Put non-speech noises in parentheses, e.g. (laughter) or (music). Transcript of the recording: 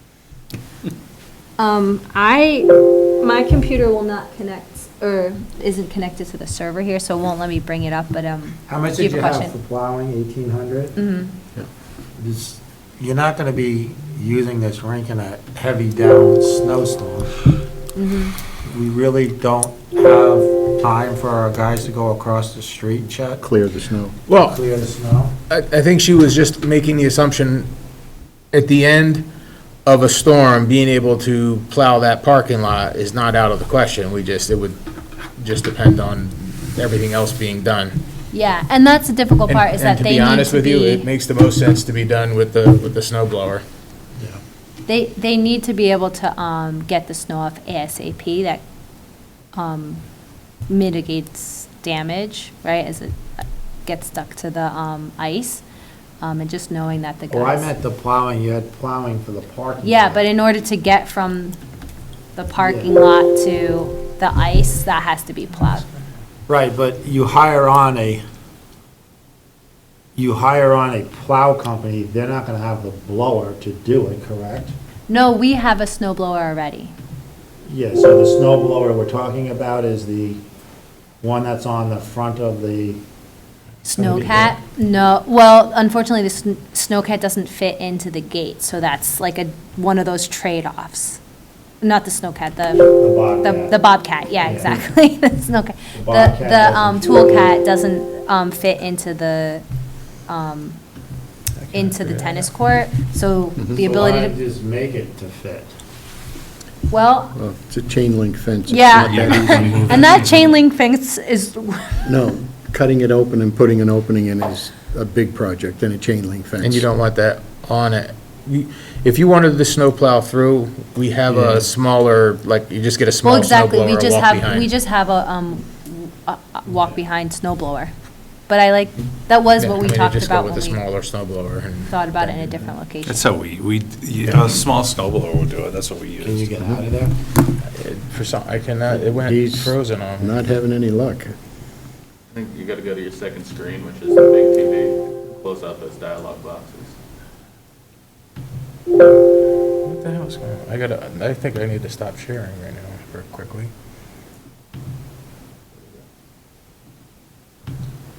Um, I, my computer will not connect, or isn't connected to the server here, so it won't let me bring it up, but, um. How much do did you have a have for question? plowing, 1,800? Mhm. This- You're not going to be using this rink in a heavy down snowstorm. Mm-hmm. We really don't have time for our guys to go across the street, Chuck, clear the snow. Well, clear the snow. I, I think she was just making the assumption, at the end of a storm, being able to plow that parking lot is not out of the question. We just, it would just depend on everything else being done. Yeah, and that's the difficult And- part, is that they And to be need honest to with you, it be, makes the most sense to be done with the, with the snow blower. they, they need to be able to, um, get the snow off ASAP, that, um, mitigates damage, right, as it gets stuck to the, um, ice, um, and just knowing that the guys. Well, Oh, I meant the plowing, you had plowing for the parking. Yeah, lot. but in order to get from the parking lot to the ice, that has to be plowed. Right, but you hire on a, you hire on a plow company, they're not going to have the blower to do it, correct? No, we have a snow blower already. Yeah, so the snow blower we're talking about is the one that's on the front of the, Snowcat? No, well, unfortunately, the sn- snowcat doesn't fit into the gate, so that's like a, one of those trade-offs. Not the snowcat, the, the the Bobcat. the bobcat, yeah, Yeah. exactly, (laughs) the snowcat. The The, Bobcat the, um, doesn't- toolcat doesn't, um, fit into the, um, into the tennis court, so the So why ability don't to, you just make it to fit? well, Well, It's a chain link fence. It's Yeah. not that (laughs) And that chain link fence is, easy. No, cutting it open and putting an opening in is a big project than a chain link fence. And you don't want that on it. You- If you wanted the snow plow through, we have a smaller, like, you just get a well, small snow exactly, blower we and just walk have, we behind. just have a, um, a- a walk behind snow blower. But I like, that was Yeah, what I we mean, you talked just go about when with a we smaller snow blower and. thought about it in a different location. That's how we, we, you know, a small snowblower will do it, that's what we use. Can you get out of there? It- For some, I cannot, it went He's frozen on. me. Not having any luck. I think you gotta go to your second screen, which is the big TV, close out those dialogue boxes. What the hell is going on? I gotta, I think I need to stop sharing right now, very quickly.